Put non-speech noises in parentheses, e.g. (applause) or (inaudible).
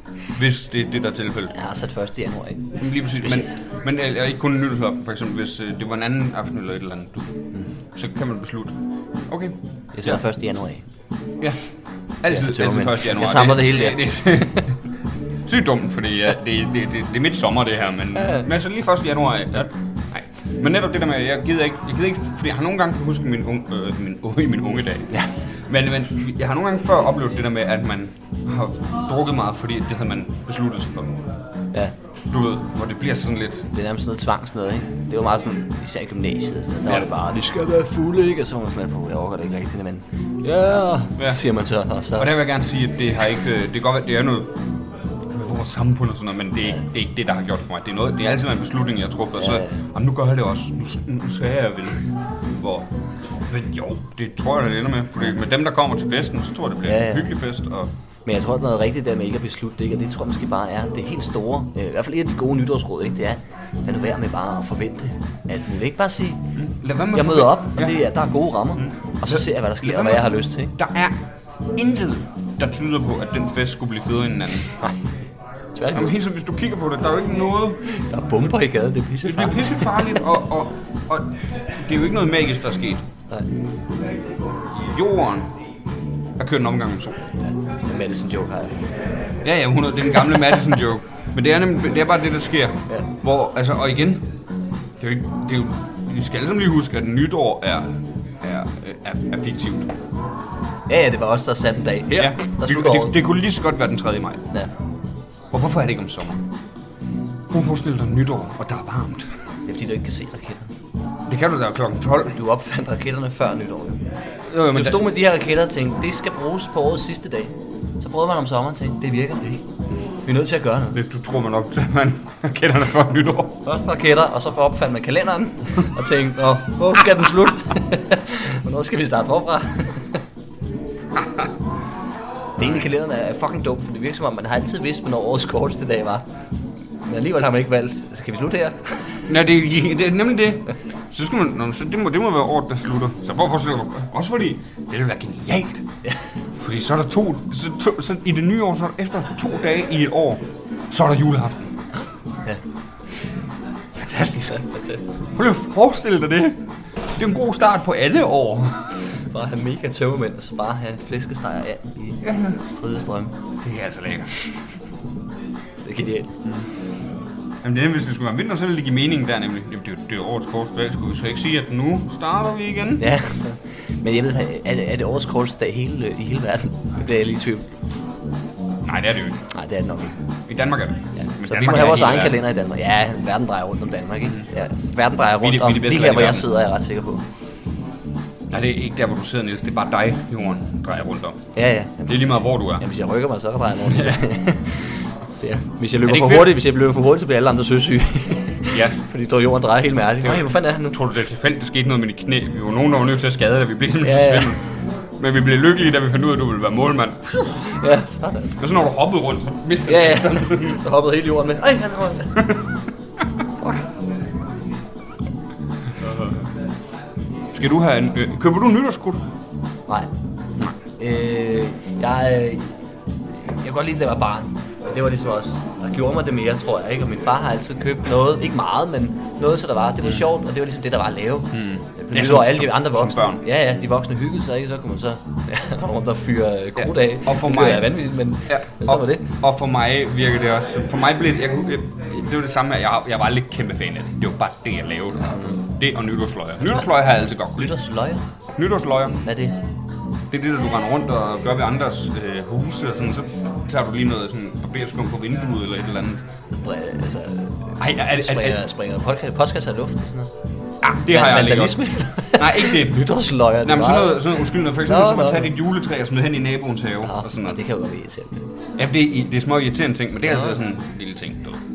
Hvis det er det, der er tilfældet. Jeg har sat 1. januar, ikke? Jamen, Lige præcis, men, men øh, jeg er ikke kun nytårsaften, for eksempel, hvis øh, det var en anden aften eller et eller andet, du, Mm. så kan man beslutte. Okay, Jeg sætter 1. januar af. ja. Altid, Ja, ja, altid tømmer, mand. 1. januar. Jeg samler det hele, ja. det, Sygt dumt, fordi ja, det, det, det, det, er midt sommer det her, men, ja. men altså lige 1. januar, ja, nej. Men netop det der med, at jeg gider ikke, jeg gider ikke fordi jeg har nogle gange kan huske min, unge, øh, min, (laughs) øh, i min unge dag. Ja. Men, men jeg har nogle gange før oplevet det der med, at man har drukket meget, fordi det havde man besluttet sig for. Ja. Du ved, hvor det bliver sådan lidt, Det er nærmest sådan noget tvang, sådan noget, ikke? Det var meget sådan, især i gymnasiet, og sådan noget. der ja. var Ja. det bare, det skal være fulde, ikke? Og så var man sådan, lidt, "Puh, jeg overgår det ikke rigtigt, men ja, ja. Ja. siger man så, og så Og der vil jeg gerne sige, at det har ikke... øh, Det kan godt være, det er noget med vores samfund og sådan noget, men det er, ikke, det er ikke det, der har gjort det for mig. Det er, noget, det er altid en beslutning, jeg har truffet, og så... Ja, ja. Jamen, nu gør jeg det også. Nu, s- nu skal jeg vel. Hvor... Men jo, det tror jeg, det ender med. Fordi med dem, der kommer til festen, så tror jeg, det bliver Ja, ja, ja. en hyggelig fest. Og Men jeg tror, der er noget rigtigt der med ikke at beslutte det, ikke? og det tror jeg måske bare er det helt store, øh, i hvert fald et af de gode nytårsråd, ikke? det er, lad nu være med bare at forvente alt muligt. Ikke bare sige, lad være med jeg at møder op, forvente- Mm. og det er, der er gode rammer, og så ser jeg, hvad Lad der sker, være og hvad med jeg har at- lyst til. Ikke? Der er intet, der tyder på, at den fest skulle blive federe end den anden. Nej, Jamen, tværtimod. helt som hvis du kigger på det, der er jo ikke noget... Der er bomber i gaden, det er Det bliver pissefarligt, pissefarligt. og, og, og det er jo ikke noget magisk, der er sket. Nej. Jorden er kørt en omgang om to. Madison joke har jeg. Ja, ja, 100, det er den gamle Madison joke. Men det er, nemlig, det er bare det, der sker. Ja. Hvor, altså, og igen, det er jo ikke, det er jo, vi skal alle sammen lige huske, at nytår er, er, er, er fiktivt. Ja, ja, det var også der satte en dag. Her, Ja, der det, slutter det, året. det, kunne lige så godt være den 3. maj. Ja, Og hvorfor er det ikke om sommer? Prøv at forestille dig nytår, og der er varmt. det er fordi, du ikke kan se raketterne. Det kan du da klokken 12. Du opfandt raketterne før nytår. jo. Jo, jo, Du men stod da, med de her raketter og tænkte, det skal bruges på årets sidste dag. Så prøvede man om sommeren og tænkte, det virker ikke. Vi er nødt til at gøre noget. det, du tror man nok, (laughs) at man kender det for nytår. Først raketter, og så opfandt man kalenderen og tænkte, Nå, hvor skal den slutte? (laughs) Hvornår skal vi starte forfra? (laughs) det ene i kalenderen er fucking dope, for det virker som om, man har altid vidst, hvornår årets korteste dag var. Men alligevel har man ikke valgt, skal vi slutte her? Nej, det, er- det er nemlig det. Så skulle man, nå, så det, må, det må være året, der slutter. Så prøv at forestille dig, også fordi, det ville være genialt. Ja. (laughs) Fordi så er der to, så, to, så i det nye år, så er der efter to dage i et år, så er der juleaften. ja. Fantastisk. Fantastisk. Prøv lige at forestille dig det. Det er en god start på alle år. Bare have mega tømmermænd, og så bare have flæskesteger af i stridestrøm. Det er altså lækkert. Det er genialt. Jamen det er, hvis det skulle være vinter, så ville det give mening der nemlig. Jamen, det, er jo- det er jo årets korteste dag, skulle vi så ikke sige, at nu starter vi igen? Ja, så. men jeg ved, er det, er det årets korteste dag hele, i hele verden? Det bliver jeg lige i tvivl. Nej, det er det jo ikke. Nej, det er det nok ikke. I Danmark er det. Ja. Men Så vi må Danmark have er vores hele egen verden. Mm. kalender i Danmark. Ja, verden drejer rundt om Danmark, ikke? Ja, verden drejer Vi er det- vi er rundt det om bedste lige land her, i hvor jeg verden. sidder, er jeg ret sikker på. Nej, det er ikke der, hvor du sidder, Niels. Det er bare dig, jorden drejer rundt om. Ja, ja. Det er lige meget, hvor du er. Ja, hvis jeg rykker mig, så drejer jeg rundt. (laughs) Ja. Det er. Hvis jeg løber ikke for fedt? hurtigt, hvis jeg løber for hurtigt, så bliver alle andre søsyge. (laughs) Ja. Fordi der jorden drejer helt mærkeligt. Nej, hvor fanden er han nu? Tror du, det er tilfældigt, der skete noget med dit knæ? Vi var nogen, der var nødt til at skade dig. Vi blev Ja, simpelthen ja. ja, ja. Men vi blev lykkelige, da vi fandt ud af, at du ville være målmand. Ja, sådan. Men så når du hoppede rundt, så mistede Ja, ja. du sådan. Så hoppede hele jorden med. Ej, han tror Skal du have en... Øh, køber du en nytårskut? Nej. Øh, jeg, øh, kan godt lide, at det var barn. Men det var ligesom også, der gjorde mig det mere, tror jeg. Ikke? Og min far har altid købt noget, ikke meget, men noget, så der var. Det var sjovt, og det var ligesom det, der var at lave. Mm. Mm. Ja, Ja, som- som, alle som- de andre som voksne. børn. Ja, ja, de voksne hyggede sig, ikke? så kunne man så (laughs) ja, rundt og fyre øh, krudt af. og for Det mig- er vanvittigt, men, ja. Ja, men så og, var det. og for mig virker det også... For mig blev det... Jeg, kunne- jeg, det var det samme her. Jeg, jeg var aldrig kæmpe fan af det. Det var bare det, jeg lavede. Det og nytårsløjer. Nytårsløjer har jeg altid godt kunne lide. Nytårsløjer, Nytårsløjer, hvad er det? det er det, der du render rundt og gør ved andres øh, huse og sådan. Så tager du lige noget sådan barberskum på vinduet eller et eller andet. Bre- altså, øh, Ej, er, er, er, springer, er, springer podcast, podcast af luft og sådan noget. ah, det har jeg aldrig gjort. vandalisme? (laughs) Nej, ikke (laughs) det. Nytårsløjer, det Nej, men sådan var- noget, sådan noget uskyldigt. noget. For eksempel, Nå, så må man nå. tage dit juletræ og smide hen i naboens have. Nå, og sådan noget. det kan jo godt være irriterende. Ja, det, er, det er små irriterende ting, men det er altså sådan en lille ting. Du. ved.